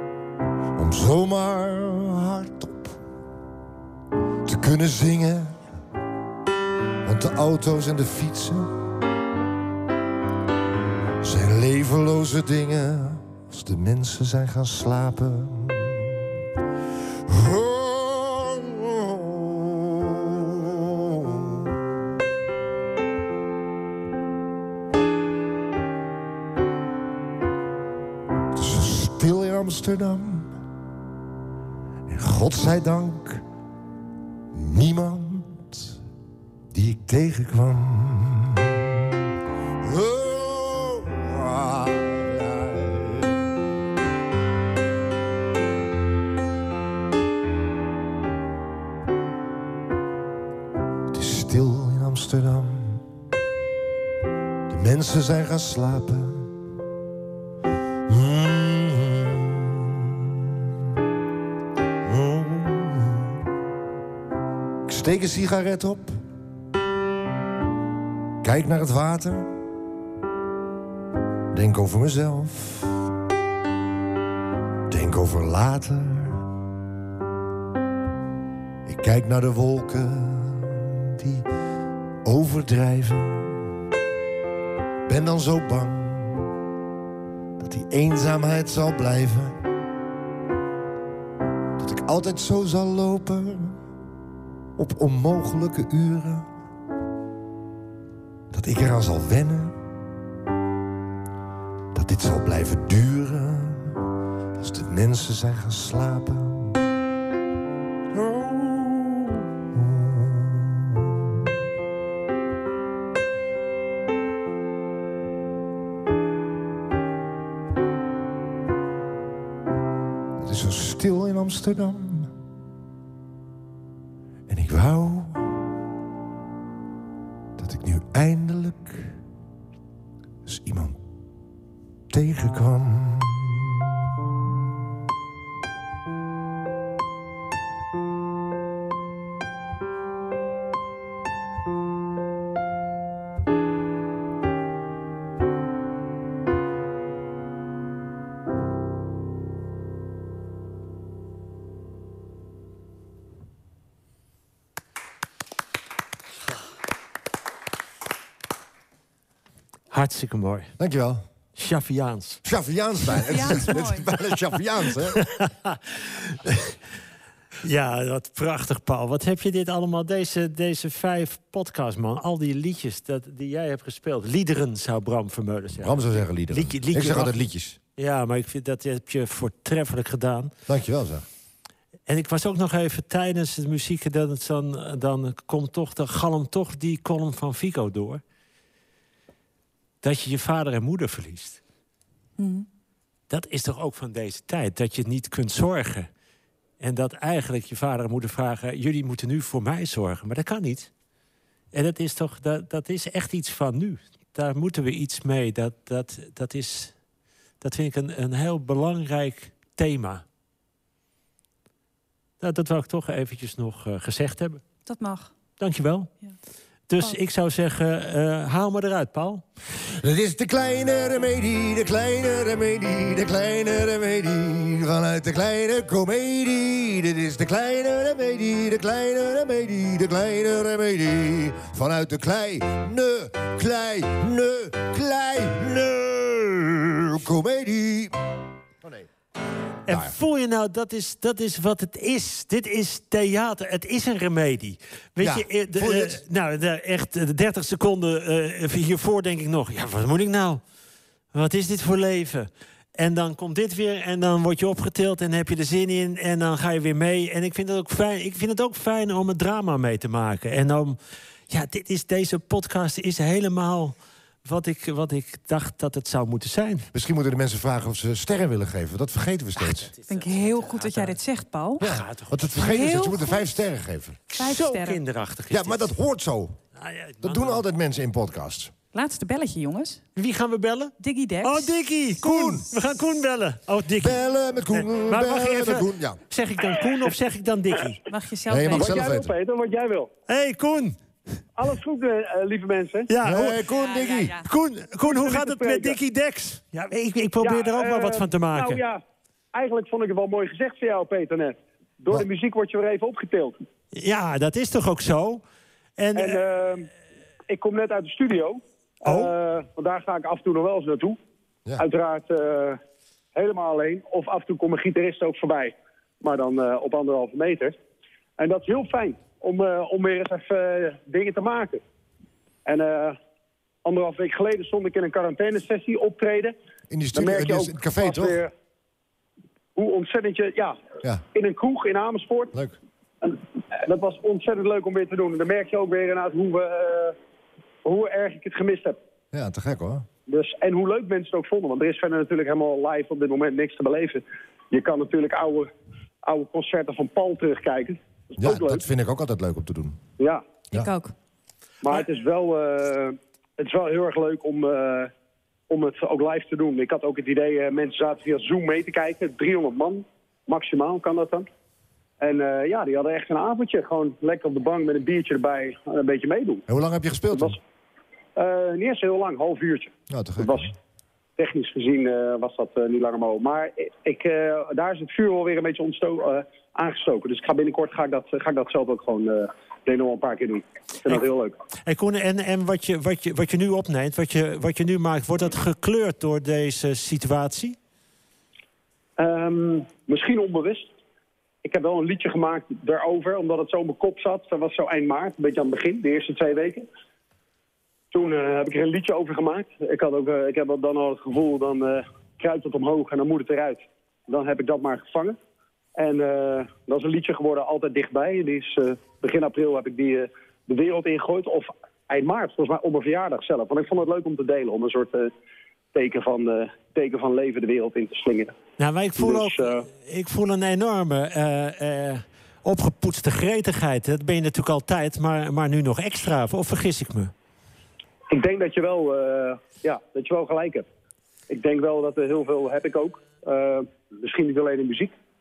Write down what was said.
Om zomaar hardop te kunnen zingen. Want de auto's en de fietsen zijn levenloze dingen als de mensen zijn gaan slapen. Oh, Het is zo Stil in Amsterdam. En godzijdank niemand die ik tegenkwam. Oh, ah, ja. Het is stil in Amsterdam. De mensen zijn gaan slapen. Mm. Mm. Ik steek een sigaret op. Kijk naar het water. Denk over mezelf. Denk over later. Ik kijk naar de wolken die overdrijven. Ben dan zo bang dat die eenzaamheid zal blijven. Dat ik altijd zo zal lopen op onmogelijke uren dat ik eraan zal wennen dat dit zal blijven duren. Als de mensen zijn gaan slapen. Oh, Het is zo stil in Amsterdam. En ik wou dat ik nu eindelijk eens iemand tegenkwam. Hartstikke mooi. Dankjewel. Shafiaans. Chaviaans bijna. Chaviaans, Het is mooi. bijna Chaviaans, hè? Ja, wat prachtig, Paul. Wat heb je dit allemaal, deze, deze vijf podcasts, man. Al die liedjes dat, die jij hebt gespeeld. Liederen, zou Bram Vermeulen zeggen. Bram zou zeggen liederen. Liedje- liedje ik zeg altijd af. liedjes. Ja, maar ik vind dat heb je voortreffelijk gedaan. Dankjewel, zeg. En ik was ook nog even tijdens het muziek... dat het dan, eh, dan komt toch, dan galmt toch die column van Vico door. Dat je je vader en moeder verliest. Dat is toch ook van deze tijd, dat je niet kunt zorgen. En dat eigenlijk je vader en moeder vragen... jullie moeten nu voor mij zorgen, maar dat kan niet. En dat is toch, dat, dat is echt iets van nu. Daar moeten we iets mee. Dat, dat, dat, is, dat vind ik een, een heel belangrijk thema... Nou, dat wil ik toch eventjes nog eh, gezegd hebben. Dat mag. Dankjewel. Ja. Dus Paul. ik zou zeggen, eh, haal me eruit, Paul. Het is de kleine remedie, de kleine remedie, de kleine remedie. Vanuit de kleine komedie. Dit is de kleine remedie, de kleine remedie, de kleine remedie. Vanuit de kleine, kleine, kleine komedie. Oh nee. En Nou ja. voel je nou, dat is, dat is wat het is. Dit is theater. Het is een remedie. Weet Ja, je, eh, de, voel je eh, het? nou, de, echt, eh, de 30 seconden eh, hiervoor denk ik nog... ja, wat moet ik nou? Wat is dit voor leven? En dan komt dit weer en dan word je opgetild en heb je er zin in en dan ga je weer mee. En ik vind het ook fijn, ik vind het ook fijn om het drama mee te maken. En om, ja, dit is, deze podcast is helemaal wat ik, wat ik dacht dat het zou moeten zijn. Misschien moeten de mensen vragen of ze sterren willen geven. Dat vergeten we steeds. Ik vind ik heel goed dat jij dit zegt, Paul. gaat toch Want dat vergeten we Heel steeds. Ze moeten goed. vijf sterren geven. Vijf Zo sterren. kinderachtig is Ja, maar dit. dat hoort zo. Nou ja, man. Dat doen altijd mensen in podcasts. Laatste belletje, jongens. Wie gaan we bellen? Diggy Dex. Oh, Dikkie! Koen! We gaan Koen bellen. Oh, Dikkie. Bellen met Koen, Nee, maar mag bellen ik met even... Koen. Ja. Zeg ik dan Koen of zeg ik dan Dikkie? Mag je zelf Nee, je mag weten. zelf Jij wil, weten. Peter, wat jij wil. Hé, hey, Koen! Alles goed, eh, eh, lieve mensen. Ja, Hey, hoor- Koen, Ah, oh. Ja, ja, Diggy. ja. Koen, Koen, hoe jullie gaat te het met spreken. Dickie Dex? Ja, eh, ik, ik probeer er ook maar maar wat van te maken. Nou ja, eigenlijk vond ik het wel mooi gezegd van jou, Peter, net. Door Wat? de muziek word je weer even opgetild. Ja, dat is toch ook zo? En, En eh, ehm, ik kom net uit de studio. Oh. Eh, want daar ga ik af en toe nog wel eens naartoe. Ja. Uiteraard eh, helemaal alleen. Of af en toe komt een gitarist ook voorbij. Maar dan eh, op anderhalve meter. En dat is heel fijn. Om, eh, om weer eens even eh, dingen te maken. En eh anderhalf week geleden stond ik in een quarantainesessie optreden. In die Dan studio, merk in je ook het café, pas toch? weer hoe ontzettend je... Ja, Ja, in een kroeg in Amersfoort. leuk. En, eh, dat was ontzettend leuk om weer te doen. En dan merk je ook weer inderdaad hoe, we, eh, hoe erg ik het gemist heb. Ja, te gek hoor. Dus, en hoe leuk mensen het ook vonden. Want er is verder natuurlijk helemaal live op dit moment niks te beleven. Je kan natuurlijk oude, oude concerten van Paul terugkijken. Dat is Ja, ook leuk. dat vind ik ook altijd leuk om te doen. Ja. Ik ook. Maar het is, wel, eh, het is wel heel erg leuk om, eh, om het ook live te doen. Ik had ook het idee, eh, mensen zaten via Zoom mee te kijken. 300 man, maximaal kan dat dan. En eh, ja, die hadden echt een avondje. Gewoon lekker op de bank met een biertje erbij en een beetje meedoen. En hoe lang heb je gespeeld? Het was eh, niet eens heel lang, half uurtje. Nou, te gek. Het was, technisch gezien eh, was dat eh, niet langer mogelijk. Maar ik, eh, daar is het vuur wel weer een beetje ontsto- eh, aangestoken. Dus ik ga binnenkort ga ik dat, ga ik dat zelf ook gewoon eh, denk nog wel een paar keer doen. Ik vind dat heel leuk. hey, Koen, en, en wat, je, wat, je, wat je nu opneemt, wat je, wat je nu maakt... wordt dat gekleurd door deze situatie? Ehm, misschien onbewust. Ik heb wel een liedje gemaakt daarover, omdat het zo in mijn kop zat. Dat was zo eind maart, een beetje aan het begin, de eerste twee weken. Toen eh, heb ik er een liedje over gemaakt. Ik, had ook, eh, ik heb dan al het gevoel, dan eh, kruipt het omhoog en dan moet het eruit. Dan heb ik dat maar gevangen. En eh, dat is een liedje geworden, altijd dichtbij. Die is, eh, begin april heb ik die eh, de wereld ingegooid. Of eind maart, volgens mij, op mijn verjaardag zelf. Want ik vond het leuk om te delen, om een soort eh, teken, van, eh, teken van leven de wereld in te slingeren. Nou, maar ik voel Dus, ook ik voel een enorme eh, eh, opgepoetste gretigheid. Dat ben je natuurlijk altijd, maar, maar nu nog extra. Of, of vergis ik me? Ik denk dat je wel, eh, ja, dat je wel gelijk hebt. Ik denk wel dat er heel veel heb ik ook. Eh, misschien niet alleen in muziek,